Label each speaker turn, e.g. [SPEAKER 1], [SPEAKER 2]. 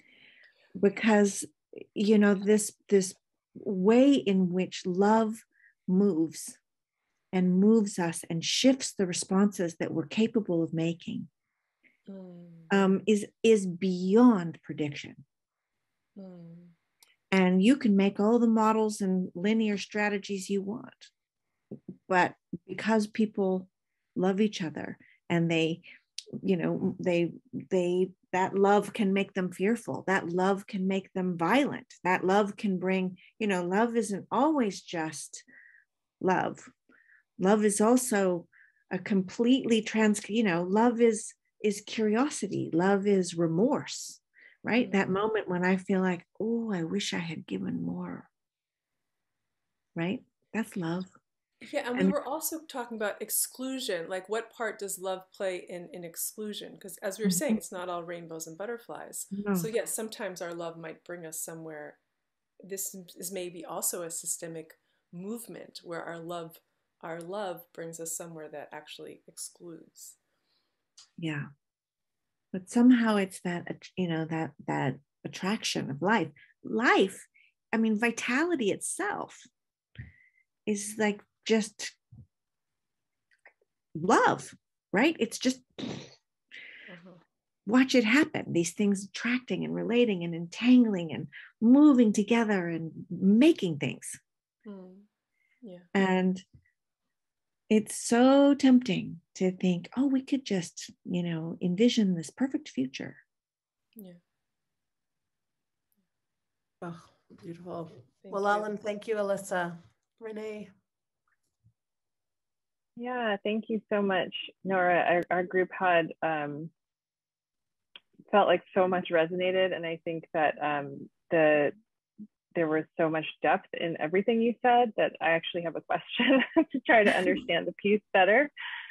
[SPEAKER 1] because you know this this way in which love moves and moves us and shifts the responses that we're capable of making mm. um, is is beyond prediction. Mm. And you can make all the models and linear strategies you want, but because people love each other and they you know they they that love can make them fearful that love can make them violent that love can bring you know love isn't always just love love is also a completely trans you know love is is curiosity love is remorse right that mm-hmm. moment when i feel like oh i wish i had given more right that's love
[SPEAKER 2] yeah, and we were also talking about exclusion. Like, what part does love play in in exclusion? Because as we were saying, mm-hmm. it's not all rainbows and butterflies. No. So yes, sometimes our love might bring us somewhere. This is maybe also a systemic movement where our love our love brings us somewhere that actually excludes.
[SPEAKER 1] Yeah, but somehow it's that you know that that attraction of life. Life, I mean, vitality itself is like just love, right? It's just uh-huh. watch it happen. These things attracting and relating and entangling and moving together and making things. Mm. Yeah. And it's so tempting to think, oh, we could just, you know, envision this perfect future.
[SPEAKER 2] Yeah.
[SPEAKER 3] Oh, beautiful. Thank well, you. Alan, thank you, Alyssa. Renee.
[SPEAKER 4] Yeah, thank you so much, Nora. Our, our group had um, felt like so much resonated, and I think that um, the there was so much depth in everything you said that I actually have a question to try to understand the piece better.